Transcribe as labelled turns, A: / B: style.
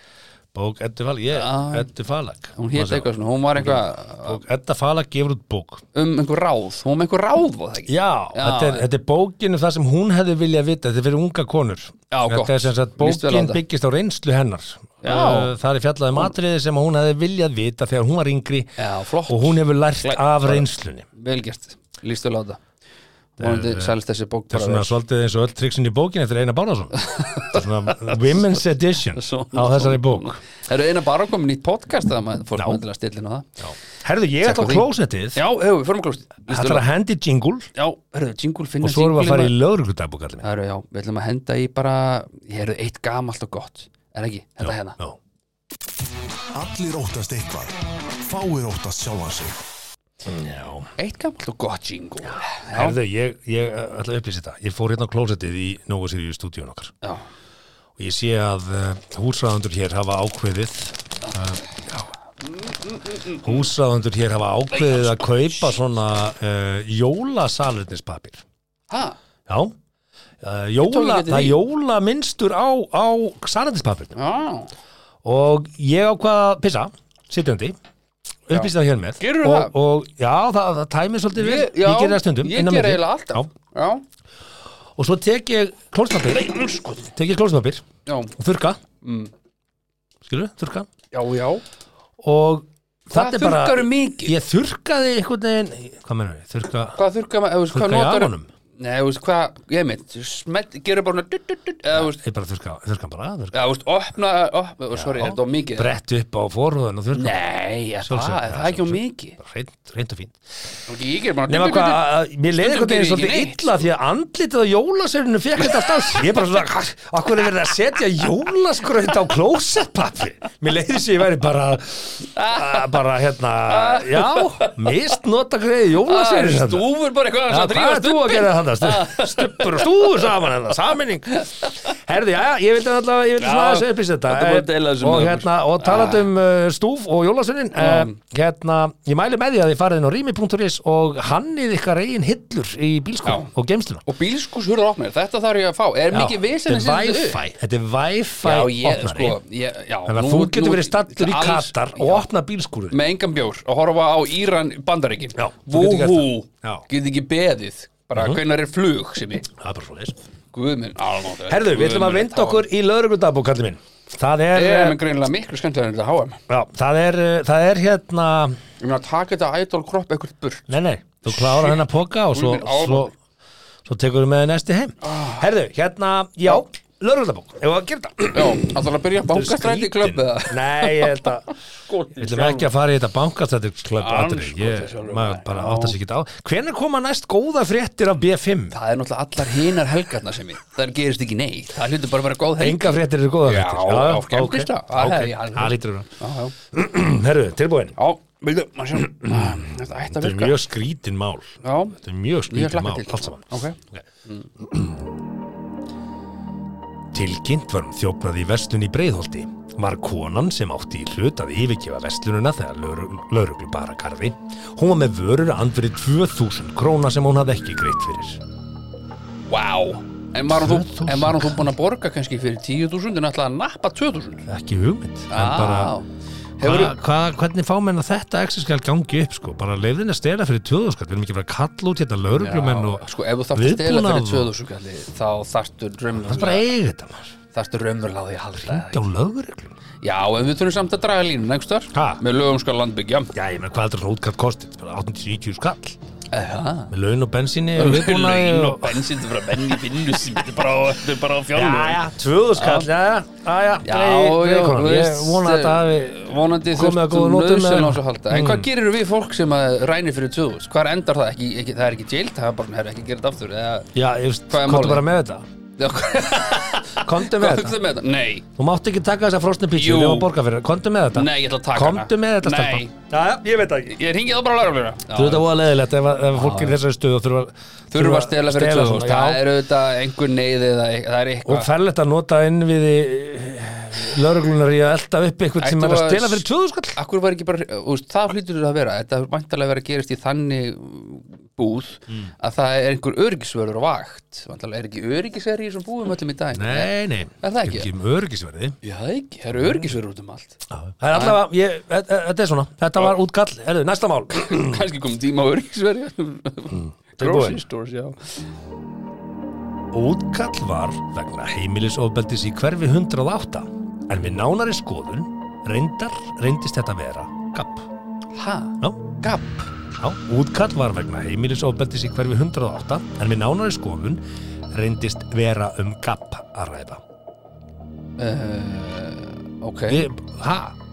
A: Bók Eddu Falak, ég,
B: Já.
A: Eddu Falak.
B: Hún hétt eitthvað svona, hún var eitthvað
A: Bók Edda Falak gefur út bók.
B: um einhver ráð, hún var með einhver ráð var það ekki?
A: Já,
B: Já,
A: þetta, er,
B: já.
A: þetta er bókinu það sem hún hefði viljað vita, þetta er fyrir unga konur
B: Já,
A: Þetta
B: gott.
A: er sem sagt,
B: Líst vel á
A: bókin
B: þetta.
A: byggist á reynslu hennar
B: Já.
A: Uh, Það er fjallaði matriði sem hún hefði viljað vita þegar hún var yngri
B: Já, flott.
A: og hún hefur lært
B: Glæ-
A: af reynslunni
B: Vel gert, lístu að láta Vonandi sælst þessi bók
A: Það er svona
B: bara
A: svolítið eins og öll triksin í bókinu eftir Einar Bárnason Þetta er svona women's edition á þessari bók
B: Það eru eina bara komið nýtt podcast það maður fór maður til að stilla inn á það
A: Herðu, ég ætla á
B: því.
A: klósettið
B: Já, hefur, förum að klósti
A: Það er að hendi jingle
B: hérna. Já, herðu, jingle finna
A: og svo erum við að fara
B: jingle
A: í lögreglutagbók allir
B: Það eru, já, við ætlum að henda í bara Ég eru eitt gamalt og gott Er það ekki, þetta hérna
A: minn
C: Allir óttast eitthvað. Fáir óttast sjálfan sig.
A: Já
B: Eitt gamalt og gott jingle Já,
A: Herðu, ég, ég eh, ætla að upplýsa þetta. Ég fór hérna á klósettið í Nóa Sirius stúdíun okkar
B: já,
A: og ég sé að uh, húsræðandur hér hafa ákveðið uh, húsræðandur hér hafa ákveðið að kaupa svona uh, jólasalurnispapir.
B: ha,
A: Já, uh, jóla,
B: ekki
A: það er
B: eftir því.
A: jólaminstur á, á salurnispapirnum
B: já
A: og ég ákvaða pissa, sitjandi upplýsa það hér með
B: Gerðu
A: og, og já, það, það tæmið svolítið vel,
B: já,
A: ég gerir það stundum
B: Ég
A: inn á
B: ger
A: milli.
B: eiginlega alltaf
A: Já.
B: Já,
A: og svo tek ég klóspapir tek ég klóspapir
B: já,
A: og þurka mm. skilur, þurka
B: já, já.
A: og
B: Hvað
A: þetta er bara
B: þurrkarðu mikið?
A: ég þurkaði einhvern veginn hvað mennum við, þurka
B: Hvað þurrka maður, eða, þú veist, hvað
A: Þurrka í
B: notar
A: afanum?
B: Nei, þú veist, hvað, ég meint Smett, gerur bara svona dutt, dutt, dutt, eða, þú veist,
A: ég bara þurka, þurka bara þurka.
B: Já, þú veist, opna, opna, sorry, þetta var mikið
A: brett upp á forhúðan og þurka
B: Nei, er það,
A: Sjálfsögðu,
B: er
A: já,
B: það ekki á
A: sjálfsögðu.
B: mikið
A: Bara hreint, hreint og fín
B: Ok, Ég ger bara
A: nema hvað, að- mér leiði
B: Stundum
A: einhvern veginn
B: gerir ekki
A: svolítið
B: neitt.
A: illa því að andlitið á jólaseirinu fekk þetta alltaf sér. ég er bara svona, akkur er verið að setja jólaskraut á klósettpappi mér leiði sér ég væri bara að, bara hérna já, mist nota greið
B: Það er
A: jólaseirinu
B: Ah, stúfur bara eitthvað
A: Já, hvað
B: að
A: er
B: drífa
A: þú að
B: stubbin
A: gera
B: Ah.
A: þetta? Stuppur og stúður saman þetta, saminning Herði, já, ég vildi allavega, ég vildi
B: Já,
A: svona aðeins upplýsa þetta
B: þetta er bara að deila þessu
A: Og
B: með Ah.
A: hérna, og talandi um uh, stúf og jólasunnin uh, Hérna, ég mæli með því að þið farið inn á rými.is og hannið ykkar eigin hillur í bílskóðum og geimsluna
B: Og bílskús hurður opnir, þetta þarf ég að fá Er mikið vesen að
A: þetta
B: setja
A: er
B: þetta upp?
A: Wi-Fi Þetta er Wi-Fi
B: Já, ég,
A: opnari
B: sko ég, já,
A: Þannig
B: nú-
A: að þú
B: nú-
A: getur verið stattur í
B: alls-
A: Katar og
B: já,
A: opna bílskúrið
B: Með engan bjór og horfa á Íran bandaríkin
A: Já, þú getur gert
B: Vúhú,
A: það. Já. Mhm.
B: getur ekki beðið Bara hvenær er flug sem ég
A: Það er bara svo leis
B: Guðminn, alveg
A: Herðu, við ætlum að vinda okkur í lögreglundabók, kallið minn Það er,
B: Ég er
A: eh,
B: með greinilega miklu skemmtilega en þetta HM
A: já, það er, eh, það er hérna
B: Ég meina að taka þetta idol kropp eitthvað burt
A: Nei, nei, þú klárar hennar poka og svo,
B: Úlfur Ármann.
A: svo, svo tekur við með þér næsti heim
B: Ah.
A: Herðu, hérna, já, lögreglundabók Ef að gera þetta
B: Já, alltaf að byrja bankastræti í klöpp eða
A: Nei, ég held að Við ætlum ekki að fara í þetta bankastættir klöpp atrið
B: Andskotinn
A: Ég,
B: sjálfur,
A: maður
B: maður.
A: bara
B: Já.
A: átt að sér ekki á Hvenær koma næst góða fréttir af B5?
B: Það er náttúrulega allar hinar helgarna sem ég Það gerist ekki neitt, það hlutur bara að vera góð helg
A: Enga fréttir eru góða
B: Já,
A: fréttir
B: já,
A: ok,
B: skemmtist það. Það hefði ég
A: ok,
B: alveg-
A: það lítur úr
B: Já, já,
A: Herðu, tilbúin
B: já, vildu, maður sjá Þetta ætti að
A: Þetta er
B: virka
A: mjög skrítin mál
B: Já,
A: Þetta er mjög
B: ég
A: skrítið
B: hlakka
A: mál,
B: til.
A: allt saman.
B: Ok.
A: Tilkynnt var um þjófnað í verslun í Breiðholti. Var konan sem átti í hlut að yfirgefa verslununa þegar lauruglu bara karfi. Hún var með vörur að andfyrir 2000 króna sem hún hafði ekki greitt fyrir.
B: Wow. En var hún þú,
A: 2000.
B: en var hún þú búin að borga kannski fyrir 10.000 en ætlaði að nappa 2.000?
A: Ekki hugmynd. en
B: Á.
A: bara-
B: Hefur
A: Hva, hva, hvernig fá menn að þetta exi skal gangi upp sko, bara leiðin að stela fyrir 2000 skall, við erum ekki að fara að kalla út hérna lauruglumenn og
B: Sko, ef þú þarft að stela
A: viðbúnað
B: fyrir
A: og-
B: 2.000 kalli, þá þarftu
A: Það er bara að
B: raunverulega
A: eiga þetta maður,
B: þarftu raunverulega á því að halda
A: ekki á lauruglum
B: Já, en við þurfum samt að draga línun, ekki stöður?
A: Ha?
B: Með lögum skal landbyggja
A: Já, ég meina hvað heldur svona útkall kostið, bara 870 skall
B: Aha.
A: með laun og bensíni og viðbúnaði
B: Laun og
A: og...
B: bensin, þetta er bara menn í vinnu sem þetta er bara á- þetta er bara á fjárlögum.
A: tvöðu skall, já, já, já,
B: Já,
A: greið,
B: já,
A: konan.
B: þú
A: Ég
B: veist, eh,
A: vona að þetta hafi
B: vonandi
A: komið að góða nótum
B: með þessu halda
A: Mm.
B: en hvað gerir við fólk sem að ræni fyrir 2000 hvað endar það ekki, ekki það er ekki jail það er bara, herra, ekki gera þetta aftur eða,
A: Já, ég veist,
B: Hvað er
A: komdu
B: málið?
A: bara með þetta Komdu með þetta
B: Komdu með þetta Nei,
A: Þú mátt ekki taka þessa frosnu pítsu
B: Jú.
A: Jú að borga fyrir það. Komdu með þetta
B: nei, ég ætla að taka hana
A: Komdu með þetta stelpa
B: Nei,
A: Já, já, ég veit það ekki
B: ég ringi þá bara að laura
A: Þú veit að voða leðilegt ef, að- ef fólk er í þessari stuðu þurfa,
B: Þurfa að stela fyrir 2000
A: svona,
B: Það
A: já.
B: er auðvitað einhver neyði eða e- það er
A: Og
B: eitthvað
A: ferlegt að nota inn við lauruglunar í að elda upp eitthvað sem er
B: Ættu
A: að
B: að-
A: stela fyrir 2000 skall
B: Akkur var ekki bara, úst, það hlýtur það að vera Þetta er vantarlega að vera að gerist í þannig búð
A: Mm.
B: að það er einhver öryggisvörður á vakt Vantarlega er ekki öryggisverður í þessum búðum öllum í dag
A: Nei, nei,
B: Er það ekki?
A: Ekki um öryggisverði
B: Já, það er ekki, það eru öryggisverður út um allt
A: Það er allavega, ég, e- e- þetta er svona Þetta var útkall, erðu, næsta mál
B: Kannski komum tíma á öryggisverður
A: Tilbúin.
B: Grocery stores, já
A: Útkall var vegna heimilisofbeldis í hverfi 108 en við nánari skoðun reyndar, reyndist þetta vera gapp.
B: Ha?
A: Já,
B: Gabb?
A: já, útkall var vegna heimilisofbeldis í hverfi 108 en við nánari skoðun reyndist vera um gapp að ræða.
B: Uh, ok
A: Við, ha?